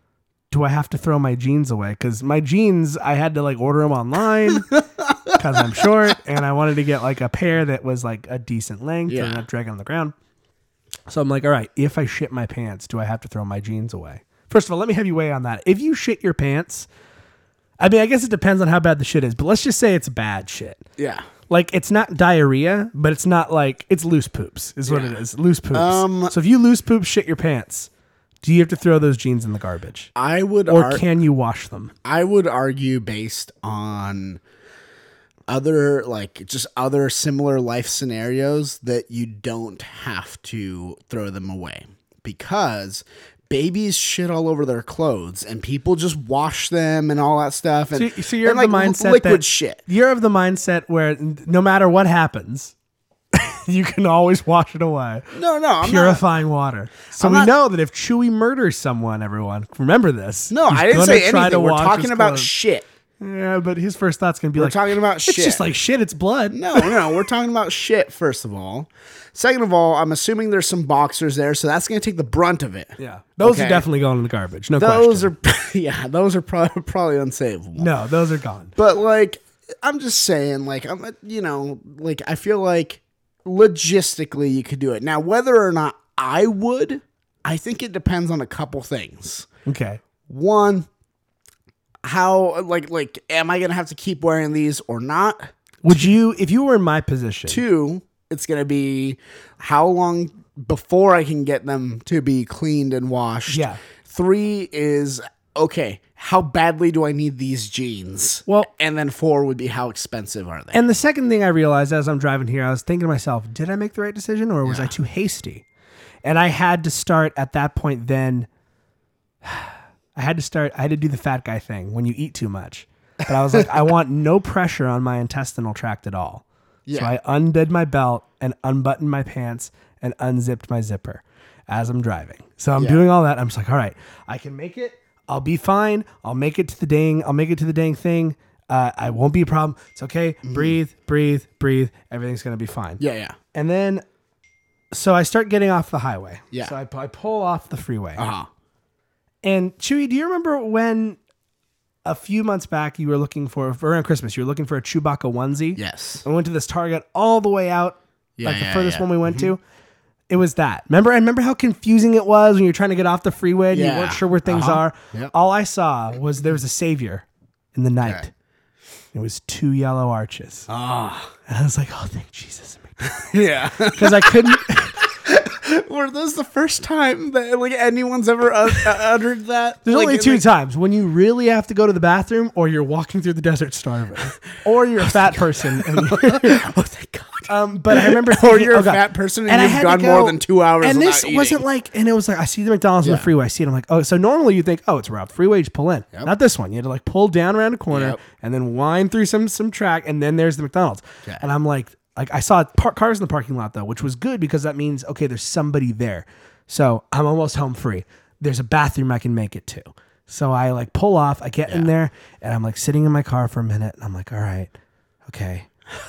do I have to throw my jeans away? Because my jeans, I had to like order them online because I'm short and I wanted to get like a pair that was like a decent length and Yeah. not dragging on the ground. So I'm like, all right, if I shit my pants, do I have to throw my jeans away? First of all, let me have you weigh on that. If you shit your pants, I mean, I guess it depends on how bad the shit is, but let's just say it's bad shit. Yeah. Like it's not diarrhea, but it's not like it's loose poops is what it is. Loose poops. Um, so if you loose poop shit your pants, do you have to throw those jeans in the garbage? I would Or ar- can you wash them? I would argue based on other like just other similar life scenarios that you don't have to throw them away because babies shit all over their clothes and people just wash them and all that stuff and So, so you're and, of the like, mindset liquid that shit You're of the mindset where n- no matter what happens, you can always wash it away. No, no, I'm not. Purifying water. So I'm we not- know that if Chewie murders someone, everyone remember this. No, He's I didn't gonna try say to anything. We're wash talking his about clothes. shit. yeah, but his first thought's gonna be We're like, talking about shit. It's just like shit. It's blood. No, no, we're talking about shit, first of all. Second of all, I'm assuming there's some boxers there, so that's going to take the brunt of it. Yeah, those are Okay. definitely going in the garbage. No Those question. are, yeah, those are probably, probably unsavable. no, those are gone. But like, I'm just saying, like, I'm, you know, like, I feel like logistically you could do it. Now, whether or not I would, I think it depends on a couple things. Okay. One, how, like, like, am I going to have to keep wearing these or not? Would you, if you were in my position, Two, it's going to be how long before I can get them to be cleaned and washed. Yeah. Three is okay, how badly do I need these jeans? Well- and then four would be how expensive are they? And the second thing I realized as I'm driving here, I was thinking to myself, did I make the right decision or was I too hasty? And I had to start at that point then. I had to start, I had to do the fat guy thing when you eat too much. But I was like, I want no pressure on my intestinal tract at all. So I undid my belt and unbuttoned my pants and unzipped my zipper as I'm driving. So I'm doing all that. I'm just like, all right, I can make it. I'll be fine. I'll make it to the dang. I'll make it to the dang thing. Uh, I won't be a problem. It's okay. Breathe, breathe, breathe. Everything's gonna be fine. yeah, yeah. And then, so I start getting off the highway. Yeah. So I, I pull off the freeway. Uh-huh. And Chewy, do you remember when a few months back you were looking for around Christmas? You were looking for a Chewbacca onesie. Yes. I went to this Target all the way out, like the yeah, furthest yeah. one Mm-hmm. we went to. It was that. Remember, I remember how confusing it was when you're trying to get off the freeway and you Yeah. Uh-huh. weren't sure where things are. Yep. All I saw was there was a savior in the night. It was two yellow arches. Ah. And I was like, oh, thank Jesus. Yeah. Because I couldn't. Were those the first time that like anyone's ever ut- uh, uttered that? There's Like, only it- two like- times when you really have to go to the bathroom, or you're walking through the desert starving, or you're a fat person. And Oh, thank God. Um, but I remember, Or thinking, you're oh, a God. fat person and I you've had to gone more than two hours And this without wasn't eating. like, and it was like, I see the McDonald's on Yeah. the freeway. I see it. I'm like, oh, so normally you think, oh, it's route freeway, just pull in. Not this one. You had to like pull down around a corner Yep. and then wind through some some track, and then there's the McDonald's. And I'm like, like I saw par- cars in the parking lot though, which was good because that means okay, there's somebody there. So I'm almost home free. There's a bathroom I can make it to. So I like pull off. I get in there, and I'm like sitting in my car for a minute, and I'm like, all right, okay.